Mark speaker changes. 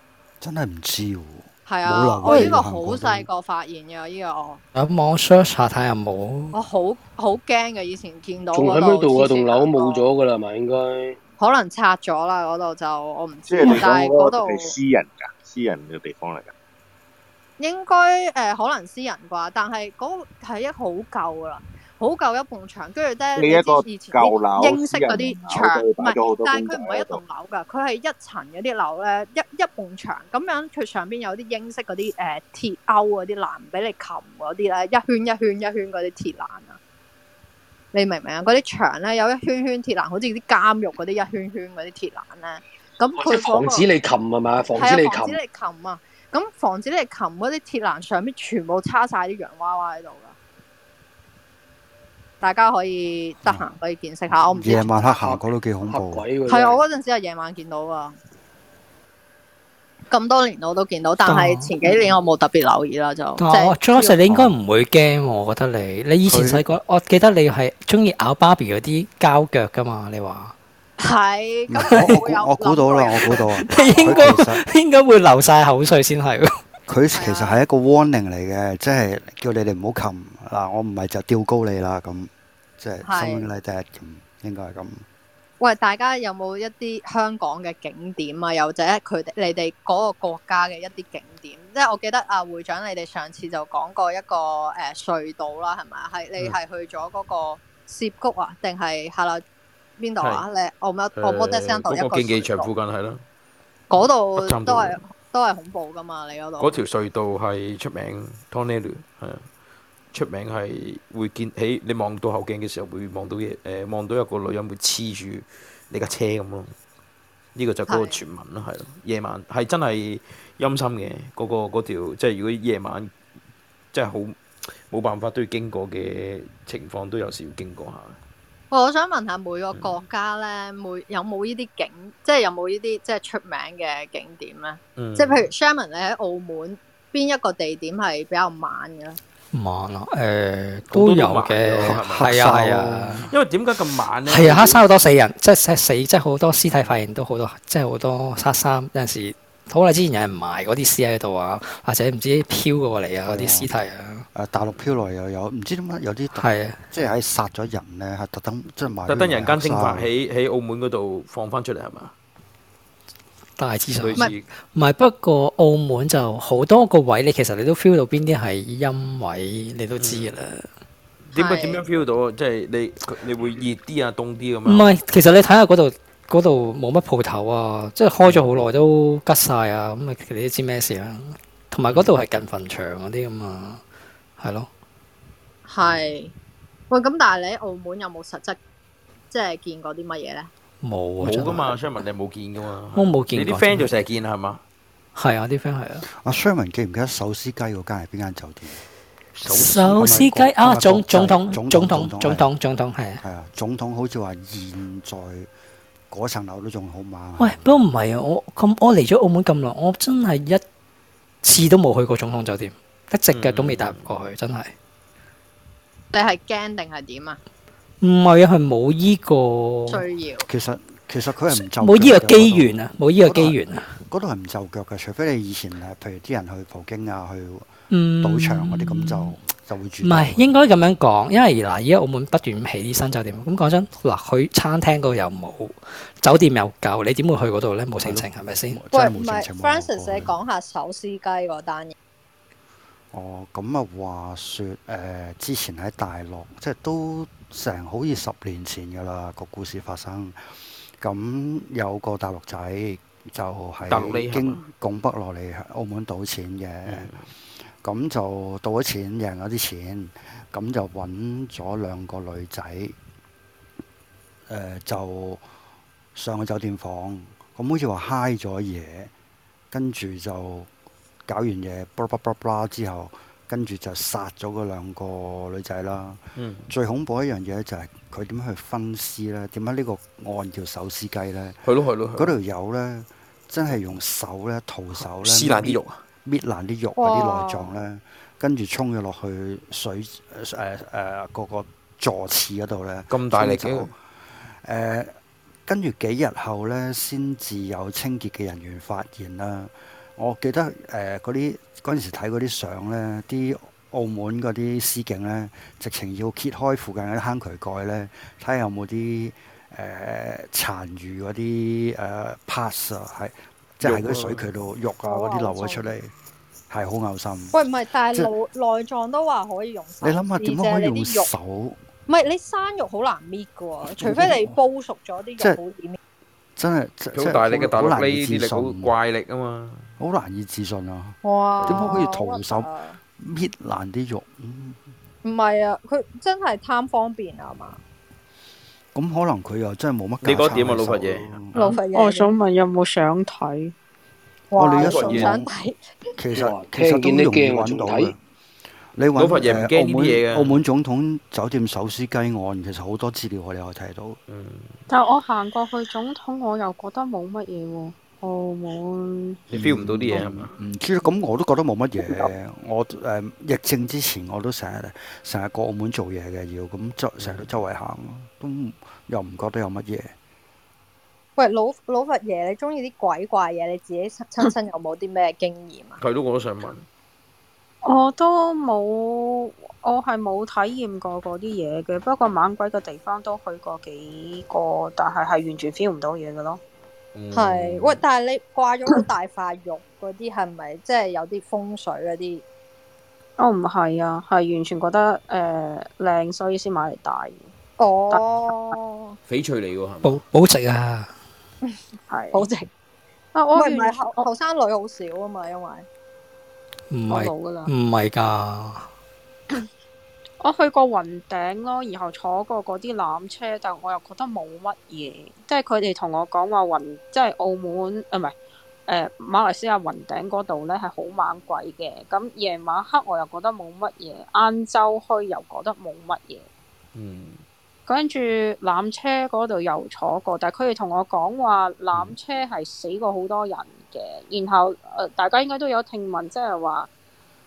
Speaker 1: 真係唔知喎。
Speaker 2: 係
Speaker 1: 冇
Speaker 2: 啊，
Speaker 1: 留
Speaker 2: 我
Speaker 1: 意
Speaker 2: 呢個
Speaker 1: 喎
Speaker 2: 好
Speaker 1: 行過都
Speaker 2: 細個發現嘅，呢個我
Speaker 3: 有網 search 下睇下有冇。
Speaker 2: 我好好驚嘅，以前見到
Speaker 4: 仲喺
Speaker 2: 嗰
Speaker 4: 邊度啊？
Speaker 2: 度，
Speaker 4: 棟樓冇咗㗎啦係咪應該？
Speaker 2: 可能拆咗啦，嗰度就我唔知
Speaker 5: 即係你，
Speaker 2: 但
Speaker 5: 講
Speaker 2: 係嗰
Speaker 5: 嗰個
Speaker 2: 度
Speaker 5: 係私人㗎，私人嘅地方嚟㗎。
Speaker 2: 應該誒、呃可能私人啩，但係嗰個係一個好舊噶啦，好舊一埲牆，跟住咧
Speaker 5: 呢一個
Speaker 2: 你知以前啲
Speaker 5: 舊樓
Speaker 2: 英式嗰啲
Speaker 5: 私
Speaker 2: 牆，
Speaker 5: 人
Speaker 2: 唔
Speaker 5: 樓都擺咗
Speaker 2: 係，但
Speaker 5: 好多
Speaker 2: 係
Speaker 5: 公仔
Speaker 2: 佢唔係一
Speaker 5: 喺度
Speaker 2: 棟樓㗎，佢係一層嗰啲樓咧，一一埲牆咁樣，佢上邊有啲英式嗰啲誒鐵鈎嗰啲欄俾你擒嗰啲咧，一圈一圈一圈嗰啲鐵欄啊，你明唔明啊？嗰啲牆咧有一圈圈鐵欄，好似啲監獄嗰啲一圈圈嗰啲鐵欄咧，咁咁佢嗰
Speaker 4: 防
Speaker 2: 個
Speaker 4: 止你擒係嘛？防止
Speaker 2: 係
Speaker 4: 你
Speaker 2: 啊，防止
Speaker 4: 擒。
Speaker 2: 你擒啊！咁防止你擒嗰啲鐵欄上面全部叉晒啲洋娃娃喺度噶，大家可以得
Speaker 4: 嗯
Speaker 2: 閒可以見識下。我唔知
Speaker 1: 夜晚黑行嗰都幾恐怖。
Speaker 2: 係啊，我嗰陣時係夜晚見到啊。咁多年我都見到，但
Speaker 1: 哦
Speaker 2: 係前幾年我冇特別留意啦，就即
Speaker 3: 但係我
Speaker 2: 係
Speaker 3: j o s 你應該唔會驚喎，我覺得你你以前細個，我記得你係中意咬芭比嗰啲膠腳噶嘛？你話
Speaker 2: 係
Speaker 1: 我估我估到啦，我估到啊。
Speaker 3: 你應該應該會流晒口水先係喎。
Speaker 1: 佢其實係一個 warning 嚟嘅，即係叫你哋唔好擒嗱，我唔係就吊高你啦咁，即係
Speaker 2: 係
Speaker 1: something like that 咁，應該係咁。
Speaker 2: 喂，大家有冇一啲香港嘅景點啊？又或者佢哋你哋嗰個國家嘅一啲景點？即係我記得啊，會長你哋上次就講過一個誒、呃隧道啦，係咪啊？係你
Speaker 6: 嗯
Speaker 2: 係去咗嗰個涉谷啊，定係下啦邊度啊？你
Speaker 6: 係
Speaker 2: 我冇我冇得聲
Speaker 6: 誒
Speaker 2: 到一
Speaker 6: 嗰
Speaker 2: 個
Speaker 6: 個競技場
Speaker 2: 隧道
Speaker 6: 附近係啦，
Speaker 2: 嗰度
Speaker 6: 北站
Speaker 2: 都
Speaker 6: 道
Speaker 2: 係都係恐怖噶嘛？你嗰度
Speaker 6: 嗰條隧道係出名 t o n n e l 係啊，出名係會見起你望到後鏡嘅時候會望到嘢，誒望到有個女人會黐住你架車咁咯。呢個就嗰個
Speaker 7: 係
Speaker 6: 傳聞啦，係咯，夜晚係真係陰森嘅，嗰、個嗰條即係如果夜晚即係好冇辦法都要經過嘅情況，都有時要經過下。
Speaker 2: 喂我想問下每個國家咧，每有冇呢啲景，即係有冇呢啲即係出名嘅景點咧？
Speaker 3: 嗯
Speaker 2: 即係譬如 Sherman，你喺澳門邊一個地點係比較猛嘅咧？
Speaker 3: 晚啊，誒、都有嘅，係啊係啊，
Speaker 6: 因為點解咁晚咧？
Speaker 3: 係啊，黑衫好多死人，即係死死，即係好多屍體發現都好多，即係好多黑衫。有陣時好耐之前有人埋嗰啲屍喺度啊，或者唔知飄過嚟啊嗰啲屍體啊，
Speaker 1: 誒大陸漂來又有，唔知點解有啲特
Speaker 3: 係啊
Speaker 1: 即係喺殺咗人咧，係特登即係埋
Speaker 6: 特登人間蒸發
Speaker 3: 啊
Speaker 1: 法
Speaker 6: 喺喺澳門嗰度放翻出嚟係嘛？
Speaker 3: 大致上
Speaker 6: 類似
Speaker 3: 唔係，不過澳門就好多個位，你其實你都 feel 到邊啲係陰位，你都知㗎啦。
Speaker 6: 點解點樣 feel 到啊？即係你佢你會熱啲啊，凍啲咁
Speaker 3: 唔
Speaker 6: 樣。
Speaker 3: 係，其實你睇下嗰度嗰度冇乜鋪頭啊，即係開咗好耐都吉晒啊，咁啊你都知咩事啦。同埋嗰度係近墳場嗰啲咁嘛，係咯。
Speaker 1: 嗯
Speaker 2: 係，喂，咁但係你喺澳門有冇實質即係見過啲乜嘢咧？
Speaker 3: 冇啊，
Speaker 6: 冇
Speaker 3: 真
Speaker 6: 噶
Speaker 3: 係
Speaker 6: 嘛，Sherman 你冇見噶嘛？
Speaker 3: 我冇見
Speaker 6: 你啲
Speaker 3: 過
Speaker 6: friend 就成日見係嘛？
Speaker 3: 係啊，啲 friend 係啊。
Speaker 1: 阿 Sherman 記唔記得手撕雞嗰間係邊間酒店？
Speaker 3: 手撕雞啊，總總統
Speaker 1: 總
Speaker 3: 總
Speaker 1: 統
Speaker 3: 統總統總統係啊。
Speaker 1: 係啊，總統好似話現在嗰層樓都仲好猛。
Speaker 3: 喂，不過唔係啊，我咁我嚟咗澳門咁耐，我真係一次都冇去過總統酒店，一隻腳都未踏入過去，真係。
Speaker 2: 你係驚定係點啊？
Speaker 3: 唔係啊，係冇依個
Speaker 2: 需要
Speaker 1: 其實其實佢係唔就
Speaker 3: 冇依
Speaker 1: 腳嘅
Speaker 3: 個機緣啊，冇依個機緣啊。
Speaker 1: 嗰度係唔就腳嘅，除非你以前誒，譬如啲人去葡京啊，去
Speaker 3: 嗯
Speaker 1: 賭場嗰啲咁就就會住
Speaker 3: 唔。係應該咁樣講，因為嗱，而家澳門不斷起啲新酒店，咁講真，嗱，佢餐廳嗰度又冇，酒店又夠，你點會去嗰度咧？冇情情係咪先？
Speaker 2: 喂，唔係 Francis，你講下手撕雞嗰單嘢。
Speaker 1: 哦，咁啊話說誒、呃之前喺大陸，即係都成好似十年前㗎啦，個故事發生。咁有個大陸仔就
Speaker 6: 大陸
Speaker 1: 係
Speaker 6: 呢係
Speaker 1: 經
Speaker 6: 嘛
Speaker 1: 拱北落嚟澳門賭錢嘅，咁、就賭咗錢贏咗啲錢，咁就揾咗兩個女仔，誒、就上去酒店房，咁好似話嗨咗嘢，跟住就。搞完嘢，巴拉巴拉巴拉之後，跟住就殺咗嗰兩個女仔啦。
Speaker 6: 嗯
Speaker 1: 最恐怖一樣嘢就係佢點樣去分屍呢？點解呢個案叫手撕雞呢？
Speaker 6: 係咯係咯係
Speaker 1: 嗰
Speaker 6: 咯
Speaker 1: 條友呢，真係用手呢，徒手呢，
Speaker 6: 撕爛啲肉啊，
Speaker 1: 搣爛啲肉啊
Speaker 6: 哇
Speaker 1: 啲內臟呢，跟住衝咗落去水誒誒嗰個座廁嗰度呢。
Speaker 6: 咁大力嘅
Speaker 1: 衝走呃誒，跟住幾日後咧，先至有清潔嘅人員發現啦。我記得誒嗰啲嗰陣時睇嗰啲相咧，啲澳門嗰啲司警咧，直情要揭開附近嗰啲坑渠蓋咧，睇下有冇啲誒殘餘嗰啲誒 pass 啊，係即係喺嗰啲水渠度肉啊嗰啲流咗出嚟，係好嘔心。
Speaker 2: 喂，唔係，但係
Speaker 1: 即係
Speaker 2: 內內臟都話可以用手
Speaker 1: 你
Speaker 2: 撕
Speaker 1: 諗下點樣
Speaker 2: 啫
Speaker 1: 可以
Speaker 2: 你
Speaker 1: 用
Speaker 2: 啲肉
Speaker 1: 手？
Speaker 2: 唔係你生肉好難搣嘅 喎，除非你煲熟咗啲
Speaker 1: 即係
Speaker 2: 肉好點搣。
Speaker 1: 真係真
Speaker 6: 佢好大力嘅
Speaker 1: 真
Speaker 6: 大陸
Speaker 1: 好
Speaker 6: 呢
Speaker 1: 難以
Speaker 6: 啲
Speaker 1: 置
Speaker 6: 力好
Speaker 1: 信。
Speaker 6: 怪力啊嘛。
Speaker 1: 好難以置信啊！
Speaker 2: 哇！
Speaker 1: 點解可以徒手搣爛啲肉？嗯
Speaker 2: 唔係啊，佢真係貪方便啊嘛。
Speaker 1: 咁可能佢又真係冇乜。
Speaker 6: 你覺得點啊老佛爺？
Speaker 1: 嗯
Speaker 8: 老佛
Speaker 9: 爺
Speaker 8: 哦我想問有冇想睇？
Speaker 1: 哇哇你一上你想網睇其實啊其實都容易揾到嘅。你揾
Speaker 6: 老佛爺唔
Speaker 1: 誒
Speaker 6: 驚
Speaker 1: 澳
Speaker 6: 呢啲嘢
Speaker 1: 門
Speaker 6: 嘅
Speaker 1: 澳門總統酒店手撕雞案，其實好多資料我哋可以睇到。嗯，
Speaker 8: 但我行過去總統，我又覺得冇乜嘢喎。澳
Speaker 1: 嗯
Speaker 8: 門
Speaker 6: 你 feel 唔到啲嘢係嘛？
Speaker 1: 唔知咁我都覺得冇乜嘢。我誒、疫症之前我都成日成日過澳門做嘢嘅，要咁周成日都周圍行，都唔又唔覺得有乜嘢。
Speaker 2: 喂，老老佛爺，你中意啲鬼怪嘢，你自己 親身有冇啲咩經驗啊？
Speaker 6: 係咯，我都想問。
Speaker 8: 我都冇，我係冇體驗過嗰啲嘢嘅。不過猛鬼嘅地方都去過幾個，但係係完全 feel 唔到嘢嘅咯。
Speaker 6: 嗯
Speaker 8: 嗯
Speaker 2: 係，喂，但係你掛咗好大塊肉嗰啲，係咪即係有啲風水嗰啲？
Speaker 8: 哦，唔係啊，係完全覺得誒靚、所以先買嚟戴嘅。
Speaker 2: 哦，
Speaker 6: 翡翠嚟喎係嘛？
Speaker 3: 保保值啊！
Speaker 8: 係
Speaker 2: 保值
Speaker 8: 啊！我
Speaker 2: 喂唔係
Speaker 8: 完
Speaker 2: 後後生女好少啊嘛，因為
Speaker 3: 唔係
Speaker 8: 我老㗎啦
Speaker 3: 唔係㗎，
Speaker 8: 我去過雲頂咯，然後坐過嗰啲纜車，但我又覺得冇乜嘢，即係佢哋同我講話雲，即係澳門啊，唔係誒馬來西亞雲頂嗰度咧係好猛鬼嘅。咁夜晚黑我又覺得冇乜嘢，晏晝去又覺得冇乜嘢。
Speaker 6: 嗯，
Speaker 8: 跟住纜車嗰度又坐過，但係佢哋同我講話纜車係死過好多人嘅，然後誒、呃大家應該都有聽聞，即係話